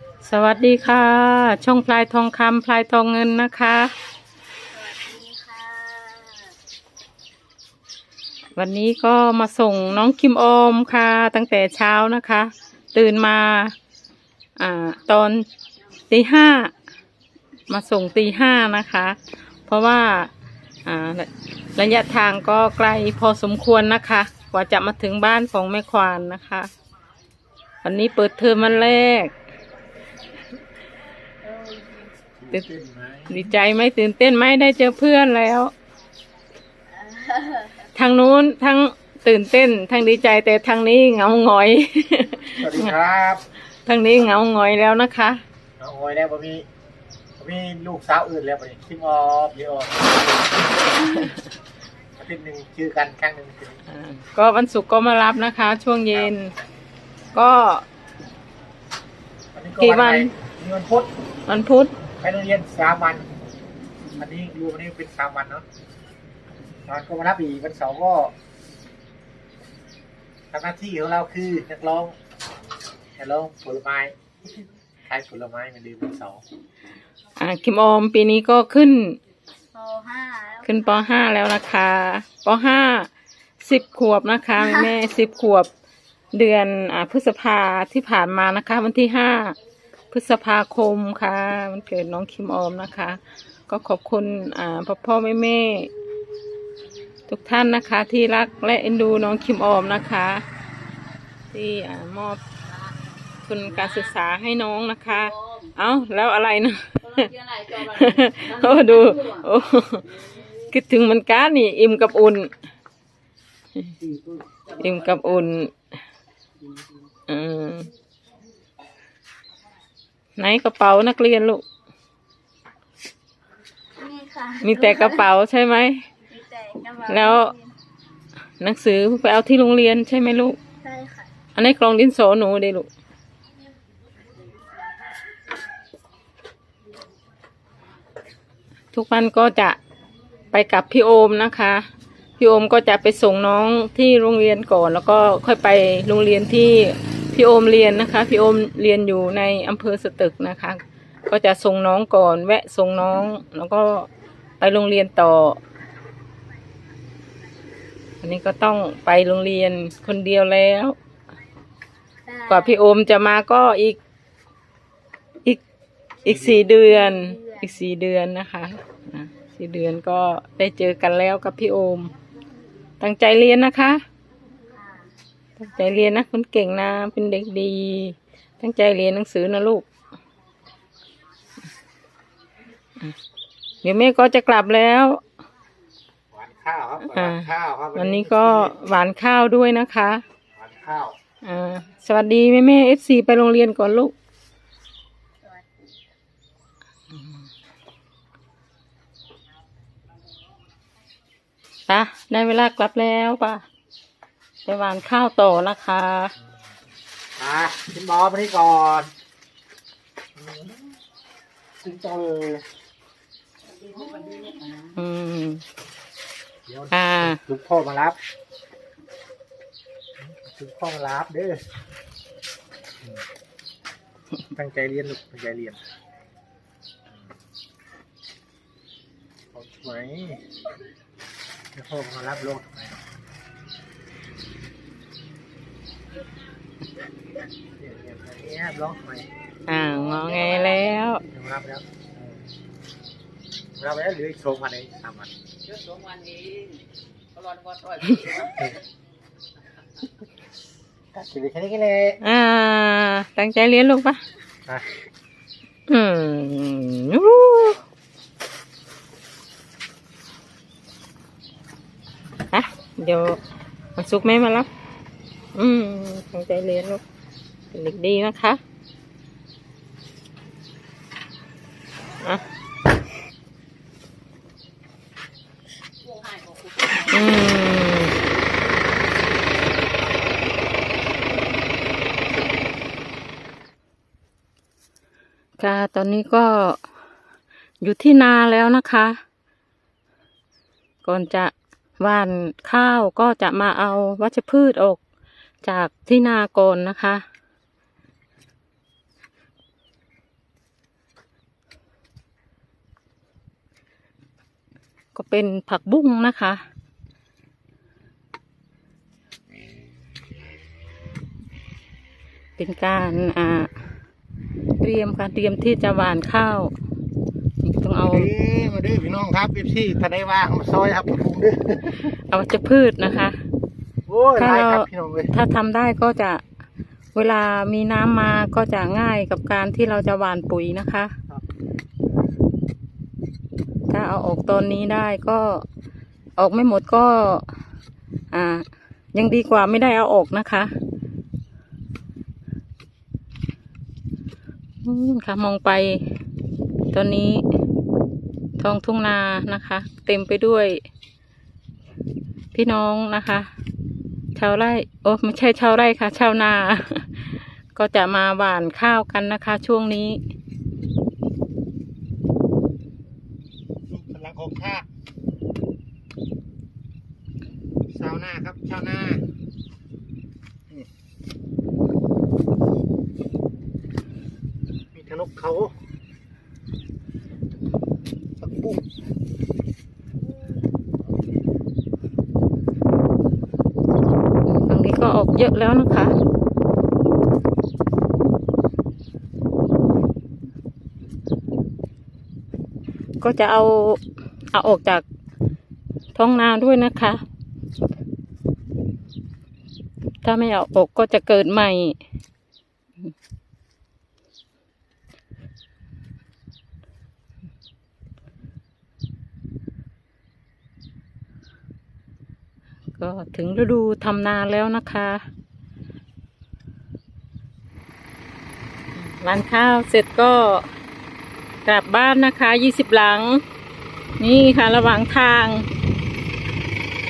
สวัสดีค่ะ ช่องพลายทองคำพลายทองเงินนะคะสวัสดีค่ะวันนี้ก็มาส่งน้องคิมโอมค่ะ ตั้งแต่เช้านะคะ ตื่นมาอ่าตอนตีห้ามาส่งตีห้านะคะ เพราะว่าอ่าระระยะทางก็ไกลพอสมควรนะคะ กว่าจะมาถึงบ้านของแม่ควานนะคะ วันนี้เปิดเทอมวันแรกตื่นดีใจไหมตื่นเต้นไหมได้เจอเพื่อนแล้ว ทางนู้นทั้งตื่นเต้นทั้งดีใจแต่ทางนี้เหงาหงอย สวัสดีครับทางนี้เหงาหงอยแล้วนะคะน้องโอยแล้วผมมีผมมีลูกสาวอื่นแล้วผมคิมออฟเยอะออกอาทิตย์หนึ่งชื่อกันครั้งหนึ่งคืออ่าก็วันศุกร์ก็มารับนะคะ ช่วงเย็น ก็วันนี้กี่วันมีวันพุธวันพุธไปโรงเรียนสามวันวันนี้อยู่วันนี้เป็นสามวันเนาะวันก็มารับอีกวันเสาร์ก็ทำหน้าที่ของเราคือนักร้องนักร้องผลไม้ขายผลไม้เหมือนเดิมวันเสาร์อ่าคิมออมปีนี้ก็ขึ้น ปห้าแล้วขึ้นปห้าแล้วนะคะปห้าสิบขวบนะคะ แม่สิบขวบ เดือนอพฤษภาที่ผ่านมานะคะ วันที่ห้าพฤษภาคมค่ะวันเกิดน้องคิมออมนะคะ ก็ขอบคุณอ่าพ่อพ่อแม่แม่ทุกท่านนะคะ ที่รักและเอ็นดูน้องคิมออมนะคะ ที่อมอบทุนการศึกษาให้น้องนะคะ เอ้าแล้วอะไรนะก็กินอะโอ้ดูโอ้คิดถึงมันกันนี่ อิ่มกับอุ่น อิ่มกับอุ่น ออไหนกระเป๋านักเรียนลูก นี่ค่ะมีแต่กระเป๋าใช่ไหม มีแต่กระเป๋าแล้ว หนังสือไปเอาที่โรงเรียนใช่ไหมลูก ใช่ค่ะ อันนี้กล่องดินสอหนูเด้ลูก ทุกวันก็จะไปกับพี่โอมนะคะ พี่โอมก็จะไปส่งน้องที่โรงเรียนก่อน แล้วก็ค่อยไปโรงเรียนที่พี่โอมเรียนนะคะ พี่โอมเรียนอยู่ในอำเภอสตึกนะคะ ก็จะส่งน้องก่อน แวะส่งน้อง แล้วก็ไปโรงเรียนต่อ อันนี้ก็ต้องไปโรงเรียนคนเดียวแล้ว กว่าพี่โอมจะมาก็อีก อีกอีกสี่เดือน อีกสี่เดือนนะคะสี่เดือนก็ได้เจอกันแล้วกับพี่โอม ตั้งใจเรียนนะคะ ตั้งใจเรียนนะคนเก่งนะ เป็นเด็กดี ตั้งใจเรียนหนังสือนะลูกอะเดี๋ยวแม่ก็จะกลับแล้วหวานข้าวครับหอ่าวานข้าวครับวันนี้ก็หวานข้าวด้วยนะคะ หวานข้าว อ่า สวัสดีแม่แม่เอฟซีไปโรงเรียนก่อนลูก ปะได้เวลากลับแล้วปะไปหวานข้าวต่อนะคะมากินบอลมานี่ก่อนกินเจออืมเดี๋ยวอ่าลูกพ่อมารับลูกพ่อมารับเด้ออืมตั้งใจเรียนลูกตั้งใจเรียนเอาไหม เดี๋ยวพ่อมารับลูกเนี่ยเนี่ยเนี่ยร้องทำไมอ่างอแงแล้วเดี๋ยวรับแล้วเออรับแล้วเหลืออีกสองวันเองสามวันเยอะสองวันเองก็รอนก็ต่อยตัดสินแค่นี้ก็เลยอ่า ตั้งใจเรียนลูกปะอะอืมยูอะ เดี๋ยววันศุกแม่มารับ อืมตั้งใจเรียนลูกเป็นเด็กดีนะคะอะอืมค่ะตอนนี้ก็อยู่ที่นาแล้วนะคะ ก่อนจะ วันข้าวก็จะมาเอาวัชพืชออกจากที่นาโกนนะคะ ก็เป็นผักบุ้งนะคะเป็นการเตรียมการเตรียมที่จะหว่านข้าว ต้องเอาเอ้ยมาเด้อพี่น้องครับเอฟซีทนายว่าเขามาซอยครับผมเด้อเอาจะพืชนะคะโอ้ยหลายครับพี่น้องเลยถ้าทำได้ก็จะเวลามีน้ำมาก็จะง่ายกับการที่เราจะหว่านปุ๋ยนะคะ ถ้าเอาออกตอนนี้ได้ก็ออกไม่หมดก็ อ่า ยังดีกว่าไม่ได้เอาออกนะคะอืมค่ะมองไป ตอนนี้ ท้องทุ่งนานะคะ เต็มไปด้วย พี่น้องนะคะ ชาวไร่โอ้ไม่ใช่ชาวไร่ค่ะ ชาวนา ก็จะมาหว่านข้าวกันนะคะ ช่วงนี้พลังของชาชาวนาครับ ชาวนานี่มีทนกเขาสักปุ้ง ตรงนี้ก็ออก เยอะแล้วนะคะ ก็จะเอาเอาออกจากท้องนาด้วยนะคะ ถ้าไม่เอาออกก็จะเกิดใหม่ ก็ถึงฤดูทำนาแล้วนะคะ ร้านข้าวเสร็จก็กลับบ้านนะคะยี่สิบหลัง นี่ค่ะระหว่างทาง